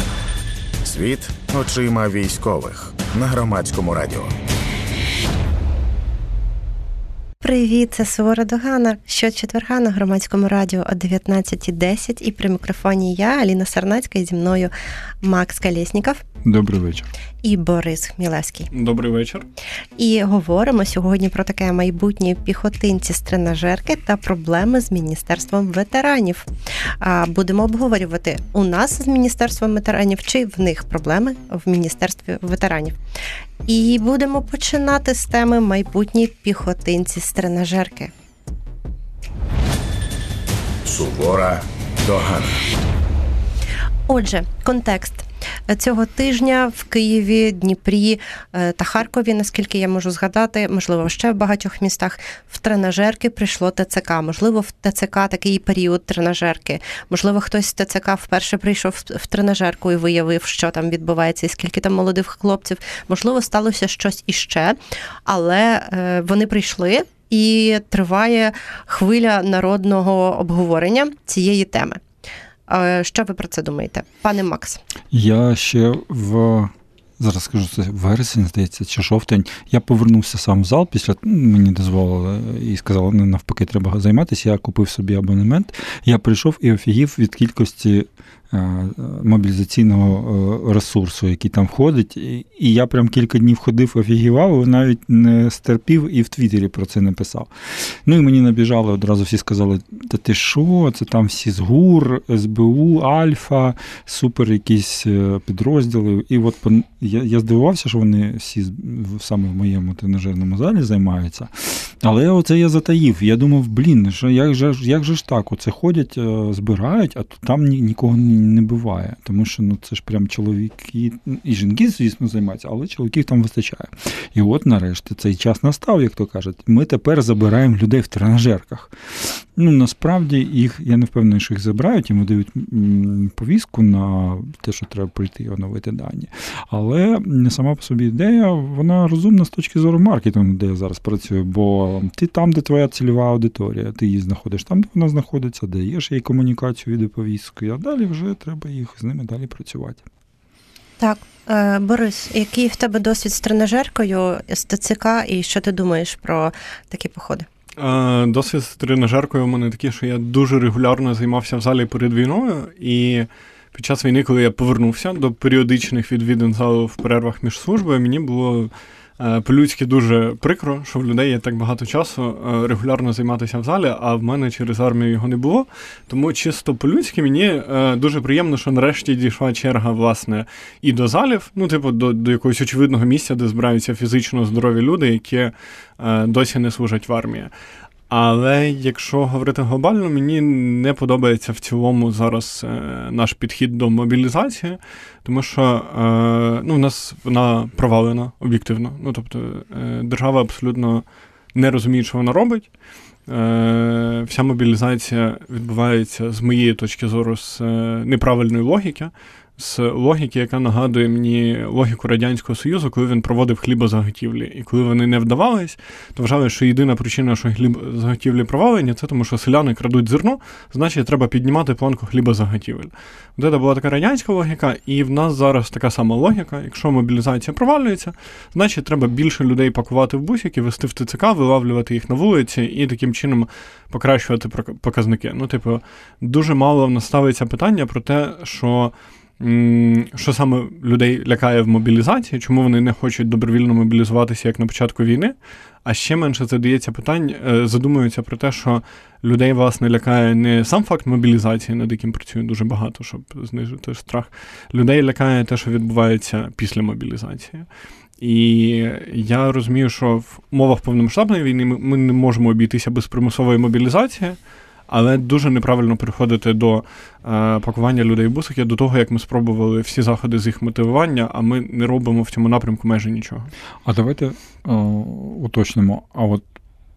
Світ очима військових на громадському радіо. Привіт, це Сувора Догана. Щочетверга на громадському радіо о 19.10 і при мікрофоні я, Аліна Сарнацька, і зі мною Макс Калєсніков. Добрий вечір. І Борис Хмілевський. Добрий вечір. І говоримо сьогодні про таке майбутнє піхотинці з тренажерки та проблеми з міністерством ветеранів. А будемо обговорювати у нас з міністерством ветеранів чи в них проблеми в міністерстві ветеранів. І будемо починати з теми майбутні піхотинці з тренажерки. Сувора догана. Отже, контекст. Цього тижня в Києві, Дніпрі е, та Харкові, наскільки я можу згадати, можливо, ще в багатьох містах в тренажерки прийшло ТЦК. Можливо, в ТЦК такий період тренажерки. Можливо, хтось з ТЦК вперше прийшов в тренажерку і виявив, що там відбувається, і скільки там молодих хлопців. Можливо, сталося щось іще, але е, вони прийшли. І триває хвиля народного обговорення цієї теми. Що ви про це думаєте, пане Макс? Я ще в зараз скажу це вересень, здається, чи жовтень. Я повернувся сам в зал після мені дозволили і сказали, не навпаки, треба займатися. Я купив собі абонемент. Я прийшов і офігів від кількості Е, мобілізаційного е, ресурсу, який там входить. І я прям кілька днів ходив, офігівав, навіть не стерпів і в Твіттері про це не писав. Ну і мені набіжали, одразу всі сказали: та ти що? Це там всі з ГУР, СБУ, Альфа, супер якісь е, підрозділи. І от я я здивувався, що вони всі саме в моєму тренажерному залі займаються. Але оце я затаїв. Я думав, блін, що як же як же ж так? Оце ходять, збирають, а тут там нікого не не буває, тому що ну це ж прям чоловіки і жінки, звісно, займаються, але чоловіків там вистачає. І от нарешті цей час настав, як то кажуть. Ми тепер забираємо людей в тренажерках. Ну насправді їх я не впевнений, що їх забирають, йому дають повістку на те, що треба прийти і оновити дані. Але сама по собі ідея, вона розумна з точки зору маркетингу, де я зараз працюю, бо ти там, де твоя цільова аудиторія, ти її знаходиш там, де вона знаходиться, даєш їй комунікацію відеоповістку, а далі вже треба їх з ними далі працювати. Так, е, Борис, який в тебе досвід з тренажеркою з ТЦК, і що ти думаєш про такі походи? Е, досвід з тренажеркою у мене такий, що я дуже регулярно займався в залі перед війною, і під час війни, коли я повернувся до періодичних відвідин залу в перервах між службою, мені було Е, по-людськи дуже прикро, що в людей є так багато часу е, регулярно займатися в залі, а в мене через армію його не було. Тому чисто по-людськи мені е, дуже приємно, що нарешті дійшла черга, власне, і до залів, ну, типу, до до якогось очевидного місця, де збираються фізично здорові люди, які досі не служать в армії. Але якщо говорити глобально, мені не подобається в цілому зараз е, наш підхід до мобілізації, тому що е, ну, в нас вона провалена об'єктивно. Ну тобто е, держава абсолютно не розуміє, що вона робить. Вся мобілізація відбувається з моєї точки зору з неправильної логіки з логіки, яка нагадує мені логіку Радянського Союзу, коли він проводив хлібозаготівлі. І коли вони не вдавались, то вважали, що єдина причина, що хлібозаготівлі провалені, це тому, що селяни крадуть зерно, значить, треба піднімати планку хлібозаготівель. От це була така радянська логіка, і в нас зараз така сама логіка. Якщо мобілізація провалюється, значить треба більше людей пакувати в бусики, вести в ТЦК, вилавлювати їх на вулиці і таким чином покращувати показники. Ну, типу, дуже мало в нас ставиться питання про те, що що саме людей лякає в мобілізації, чому вони не хочуть добровільно мобілізуватися як на початку війни. А ще менше задається питань, е, задумуються про те, що людей власне лякає не сам факт мобілізації, над яким працює дуже багато, щоб знижити страх. Людей лякає те, що відбувається після мобілізації. І я розумію, що в умовах повномасштабної війни ми не можемо обійтися без примусової мобілізації але дуже неправильно приходити до е, пакування людей в бусики до того, як ми спробували всі заходи з їх мотивування, а ми не робимо в цьому напрямку майже нічого. А давайте о, уточнимо. А от